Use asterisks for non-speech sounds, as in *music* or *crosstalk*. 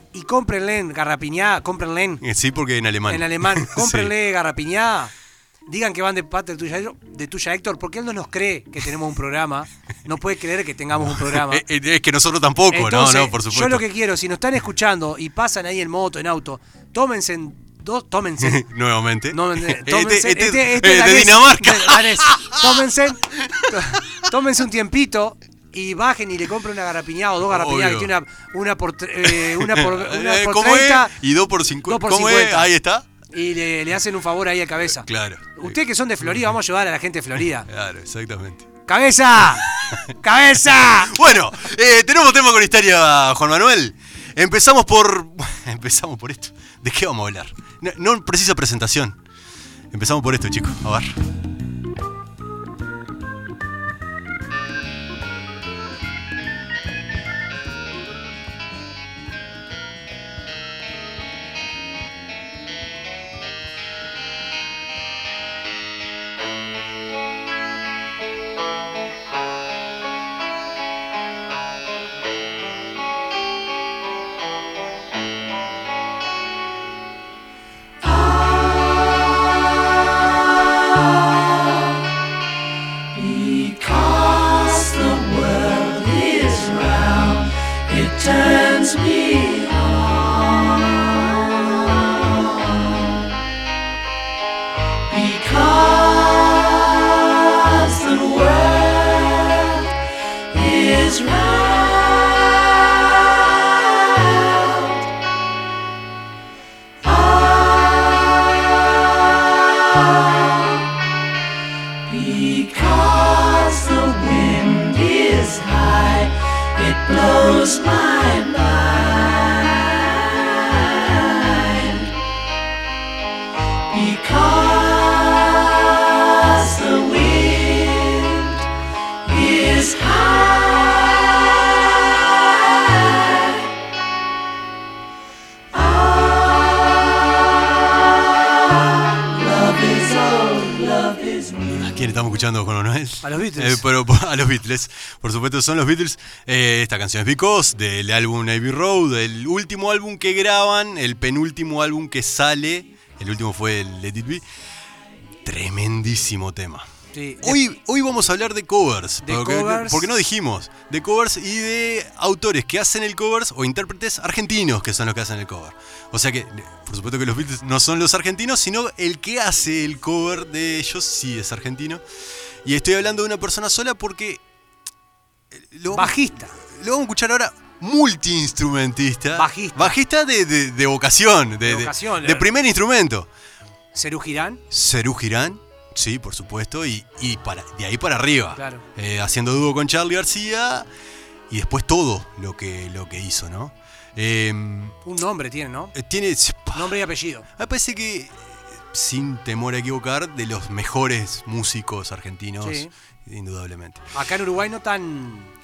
y cómprenle en garrapiñá, cómprenle en- Eh, Sí, porque en alemán. en alemán, *laughs* Sí. cómprenle garrapiñá. Digan que van de parte de tuya, de tuya Héctor, porque él no nos cree que tenemos un programa. No puede creer que tengamos un programa. *laughs* Eh, eh, Es que nosotros tampoco, Entonces, no, no, por supuesto. Yo lo que quiero, si nos están escuchando y pasan ahí en moto, en auto, tómense en dos, *laughs* tómense. *laughs* Nuevamente. No, Eh, tómense, este- este- este- este eh, de danés, Dinamarca. de- danés. *laughs* tómense, to- tómense un tiempito y bajen y le compren una garapiñada o dos garapiñadas que Obvio. tiene una, una por, tre- eh, una *laughs* por, una Eh, por ¿Cómo 30 es? Y dos por cincu- dos por ¿Cómo es? 50. Ahí está. y le, le hacen un favor ahí a cabeza. Claro. Ustedes que son de Florida, vamos a ayudar a la gente de *laughs* Florida. Claro, exactamente. *laughs* ¡Cabeza! ¡Cabeza! Bueno, eh, tenemos tema con historia, Juan Manuel. Empezamos por. *laughs* Empezamos por esto. ¿De qué vamos a hablar? No, no precisa presentación. Empezamos por esto, chicos. A ver. Because the world is round, it turns me on. Because the world is round, I because the wind is high, it blows my mind. Because the wind is high. Ah, love is old, love is ¿A quién estamos escuchando, Juan Manuel? A los Beatles. Eh, pero, *laughs* por- a los Beatles. Por supuesto, son los Beatles. Eh, esta canción es Because, del álbum Abbey Road, el último álbum que graban, el penúltimo álbum que sale. El último fue el Let It Be. Tremendísimo tema. Sí, de- Hoy, hoy vamos a hablar de covers. De porque, covers. porque no dijimos. De covers y de autores que hacen el covers o intérpretes argentinos que son los que hacen el cover. O sea que, por supuesto que los Beatles no son los argentinos, sino el que hace el cover de ellos sí es argentino. Y estoy hablando de una persona sola porque. eh, Lo, Bajista. lo vamos a escuchar ahora. Multiinstrumentista. Bajista. Bajista de, de- de vocación. De, de- vocación, eh. de claro. primer instrumento. Serú Girán. Serú Girán, sí, por supuesto, y, y para, de ahí para arriba. Claro. Eh, haciendo dúo con Charlie García y después todo lo que, lo que hizo, ¿no? Eh, Un nombre tiene, ¿no? eh, tiene. pa, Nombre y apellido. Me parece que, eh, sin temor a equivocar, de los mejores músicos argentinos, Sí. indudablemente. Acá en Uruguay no tan.